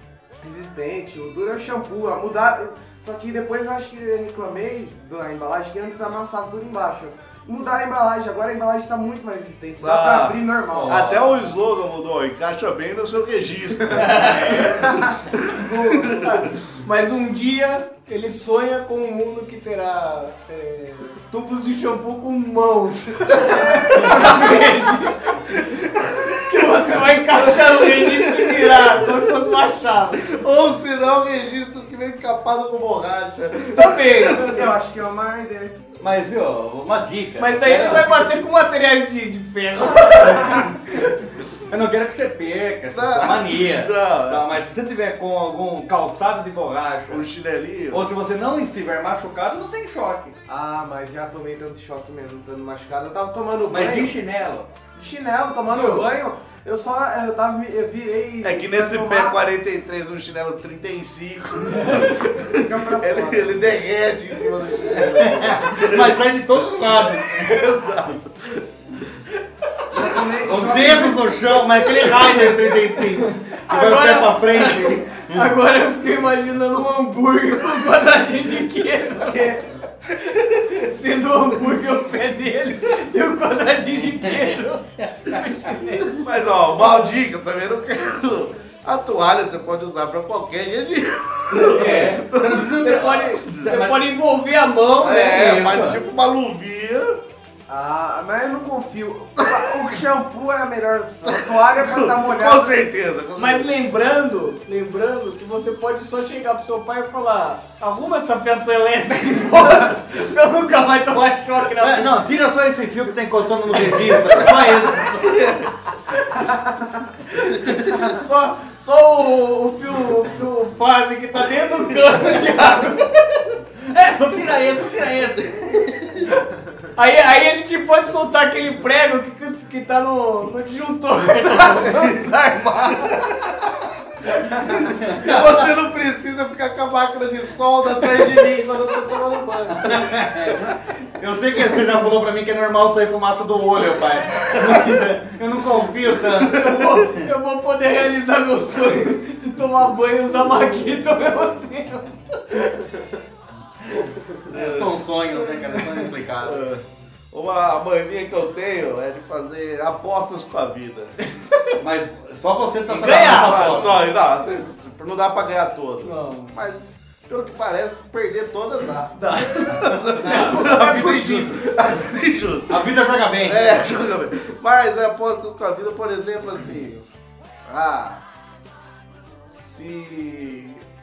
resistente. O duro é o shampoo. A mudar. Só que depois eu acho que eu reclamei da embalagem que antes amassava tudo embaixo. Mudaram a embalagem, agora a embalagem tá muito mais resistente. Dá pra Ah. abrir normal. Até o slogan mudou, encaixa bem no seu registro. Mas um dia ele sonha com um mundo que terá é, tubos de shampoo com mãos. que você vai encaixar no registro e virar, como se fosse uma chave. Ou serão registros que vem encapado com borracha. Também. Eu acho que é uma ideia. Mas, viu, uma dica. Mas daí ele Eu- vai bater com materiais de, de ferro. Eu não quero que você perca essa Não. mania. Tá, Não. mas se você tiver com algum calçado de borracha, Um chinelinho. ou se você não estiver machucado, não tem choque. Ah, mas já tomei tanto choque mesmo, estando machucado. Eu tava tomando banho. Mas de chinelo. chinelo, tomando banho. Eu só. Eu tava. me- Eu virei. É que nesse pra pé tomar, 43, um chinelo 35, fica pra fora. ele, ele derrete em cima do chinelo. Mas sai de todos os lados. Eu tomei Os choque- dedos no chão, mas aquele Rider 35. Que vai o pé Agora- pra frente. Agora eu fiquei imaginando um hambúrguer com um quadradinho de queijo. Sendo o hambúrguer o pé dele e o quadradinho de queijo. Mas ó, mal dica, eu também não quero. A toalha você pode usar pra qualquer registro. É. Você, pode, você pode envolver a mão, né? É, mas tipo uma luvinha. Ah, mas eu não confio. O shampoo é a melhor opção. A toalha pra estar Com molhada. certeza. com Mas certeza. lembrando, lembrando que você pode só chegar pro seu pai e falar arruma essa peça elétrica de bosta pra eu nunca mais tomar choque na É, vida. Não, tira só esse fio que tá encostando no registro. Só esse. Só, só o, o fio, o fio fase que tá dentro do cano de água. É, só tira esse, só tira esse. Aí, aí a gente pode soltar aquele prego que- que, que tá no, no disjuntor. Vamos desarmar. E você não precisa ficar com a máquina de solda atrás de mim quando eu tô tomando banho. Eu sei que você já falou pra mim que é normal sair fumaça do olho, pai. Mas eu não confio tanto. Eu vou, eu vou poder realizar meu sonho de tomar banho e usar maquita ao mesmo tempo. É, São sonhos, né, cara? São inexplicáveis. Uma mania que eu tenho é de fazer apostas com a vida. Mas só você tá E sabendo ganhar, essa Só, aposta. só, não, às vezes, tipo, não dá pra ganhar todas. Não. Mas, pelo que parece, perder todas dá. A vida é injusta. Injusto. A vida joga bem. É, joga bem. Mas é aposto com a vida, por exemplo, assim. Ah. Se.